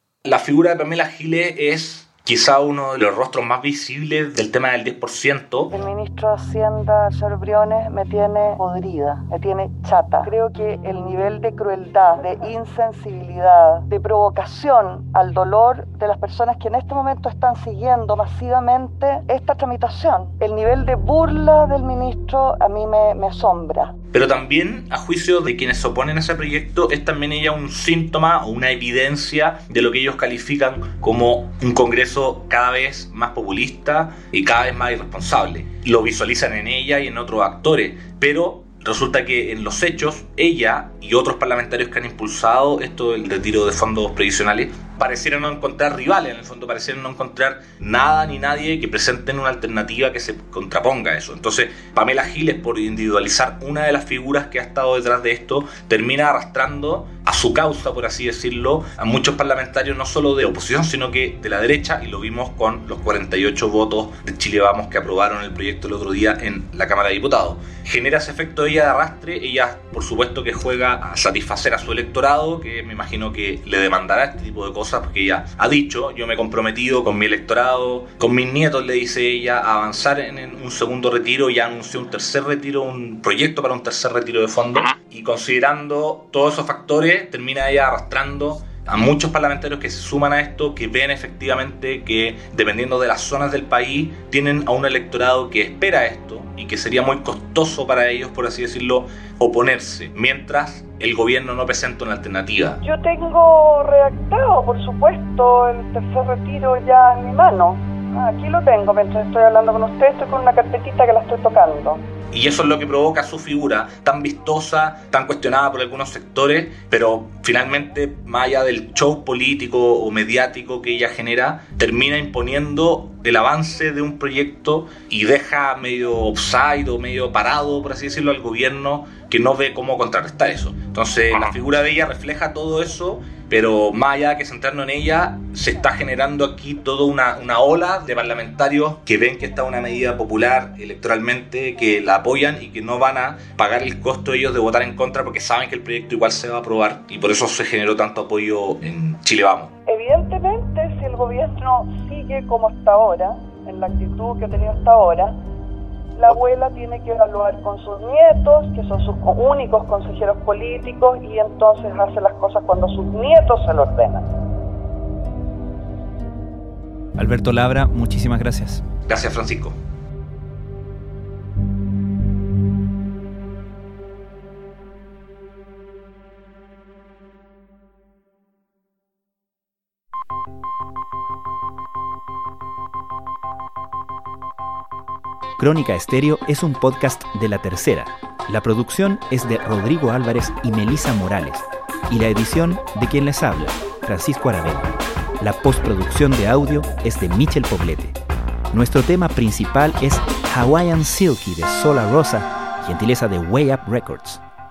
La figura de Pamela Giles es quizá uno de los rostros más visibles del tema del 10%. El ministro de Hacienda, señor Briones, me tiene podrida, me tiene chata. Creo que el nivel de crueldad, de insensibilidad, de provocación al dolor de las personas que en este momento están siguiendo masivamente esta tramitación, el nivel de burla del ministro a mí me, me asombra. Pero también, a juicio de quienes se oponen a ese proyecto, es también ella un síntoma o una evidencia de lo que ellos califican como un Congreso cada vez más populista y cada vez más irresponsable. Lo visualizan en ella y en otros actores, pero resulta que en los hechos, ella y otros parlamentarios que han impulsado esto del retiro de fondos previsionales parecieron no encontrar rivales, en el fondo parecieron no encontrar nada ni nadie que presenten una alternativa que se contraponga a eso. Entonces, Pamela Giles, por individualizar una de las figuras que ha estado detrás de esto, termina arrastrando a su causa, por así decirlo, a muchos parlamentarios, no solo de oposición, sino que de la derecha, y lo vimos con los 48 votos de Chile Vamos que aprobaron el proyecto el otro día en la Cámara de Diputados. Genera ese efecto ella de arrastre, ella por supuesto que juega a satisfacer a su electorado, que me imagino que le demandará este tipo de cosas, porque ella ha dicho, yo me he comprometido con mi electorado, con mis nietos, le dice ella, a avanzar en un segundo retiro, ya anunció un tercer retiro, un proyecto para un tercer retiro de fondos, y considerando todos esos factores, termina ella arrastrando a muchos parlamentarios que se suman a esto, que ven efectivamente que dependiendo de las zonas del país, tienen a un electorado que espera esto y que sería muy costoso para ellos, por así decirlo, oponerse, mientras el gobierno no presenta una alternativa. Yo tengo redactado, por supuesto, el tercer retiro ya en mi mano. Aquí lo tengo, mientras estoy hablando con usted, estoy con una carpetita que la estoy tocando. Y eso es lo que provoca su figura, tan vistosa, tan cuestionada por algunos sectores, pero finalmente, más allá del show político o mediático que ella genera, termina imponiendo el avance de un proyecto y deja medio offside o medio parado, por así decirlo, al gobierno que no ve cómo contrarrestar eso. Entonces, la figura de ella refleja todo eso pero más allá de que centrarnos en ella, se está generando aquí toda una, una ola de parlamentarios que ven que está una medida popular electoralmente, que la apoyan y que no van a pagar el costo ellos de votar en contra porque saben que el proyecto igual se va a aprobar y por eso se generó tanto apoyo en Chile Vamos. Evidentemente, si el gobierno sigue como hasta ahora, en la actitud que ha tenido hasta ahora, la abuela tiene que evaluar con sus nietos, que son sus únicos consejeros políticos, y entonces hace las cosas cuando sus nietos se lo ordenan. Alberto Labra, muchísimas gracias. Gracias, Francisco. Crónica Estéreo es un podcast de La Tercera. La producción es de Rodrigo Álvarez y Melisa Morales. Y la edición de quien les habla, Francisco Aravena. La postproducción de audio es de Michel Poblete. Nuestro tema principal es Hawaiian Silky de Sola Rosa, gentileza de Way Up Records.